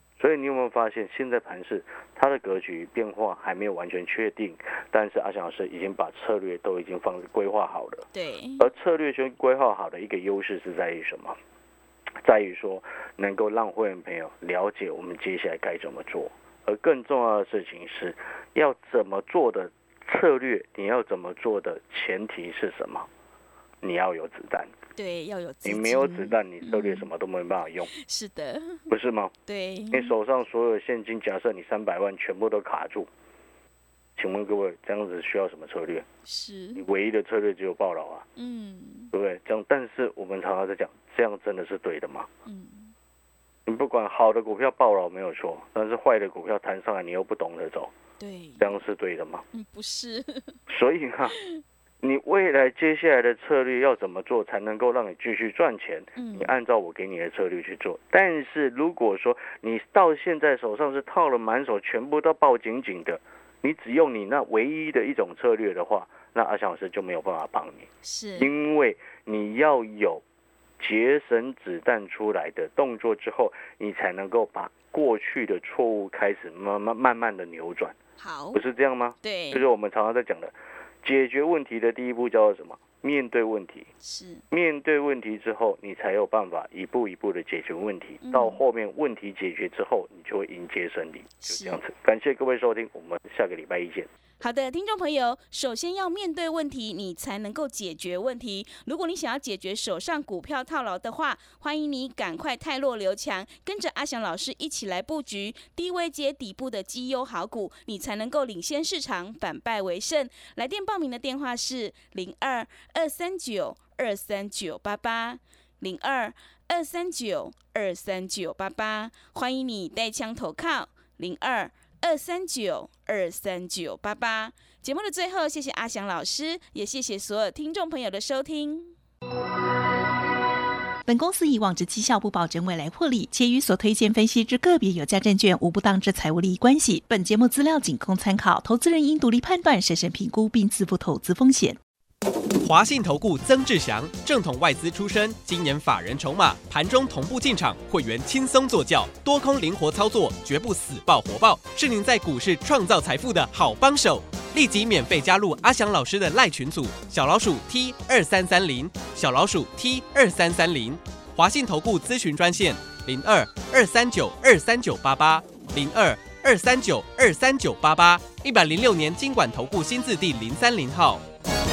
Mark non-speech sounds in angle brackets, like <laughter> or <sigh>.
所以你有没有发现，现在盘市它的格局变化还没有完全确定，但是阿翔老师已经把策略都已经放规划好了。对，而策略圈规划好的一个优势是在于什么？在于说能够让会员朋友了解我们接下来该怎么做，而更重要的事情是要怎么做的策略，你要怎么做的前提是什么？你要有子弹，对，要有资你金。没有子弹，你策略什么都没办法用，是的，不是吗？对，你手上所有现金，假设你三百万全部都卡住，请问各位，这样子需要什么策略？是你，唯一的策略只有暴牢啊，嗯对不对？这样，但是我们常常在讲，这样真的是对的吗？嗯，你不管好的股票暴牢没有错，但是坏的股票弹上来，你又不懂得走，对，这样是对的吗？嗯，不是，所以啊，你未来接下来的策略要怎么做才能够让你继续赚钱？嗯你按照我给你的策略去做。但是如果说你到现在手上是套了满手，全部都抱紧紧的，你只用你那唯一的一种策略的话，那阿翔老师就没有办法帮你， <laughs> 是，因为你要有节省子弹出来的动作之后，你才能够把过去的错误开始慢慢慢慢的扭转，好不，是这样吗？哦对就，是我们常常在讲的，解决问题的第一步叫做什么？面对问题。是，面对问题之后，你才有办法一步一步的解决问题。嗯到后面问题解决之后，你就会迎接胜利，就是这样子。感谢各位收听，我们下个礼拜一见。好的，听众朋友，首先要面对问题，你才能够解决问题。如果你想要解决手上股票套牢的话，欢迎你赶快汰弱留强，跟着阿翔老师一起来布局低位接底部的绩优好股，你才能够领先市场，反败为胜。来电报名的电话是零二二三九二三九八八零二二三九二三九八八，欢迎你带枪投靠零二。二三九二三九八八。节目的最后，谢谢阿翔老师，也谢谢所有听众朋友的收听。本公司以往之绩效不保证未来获利，且与所推荐分析之个别有价证券无不当之财务利益关系。本节目资料仅供参考，投资人应独立判断、审慎评估并自负投资风险。华信投顾曾志祥，正统外资出身，今年法人筹码，盘中同步进场，会员轻松做教，多空灵活操作，绝不死爆活爆，是您在股市创造财富的好帮手。立即免费加入阿翔老师的赖群组，小老鼠 T 二三三零，小老鼠 T 二三三零，华信投顾咨询专线零二二三九二三九八八零二二三九二三九八八，一百零六年经管投顾新字第零三零号。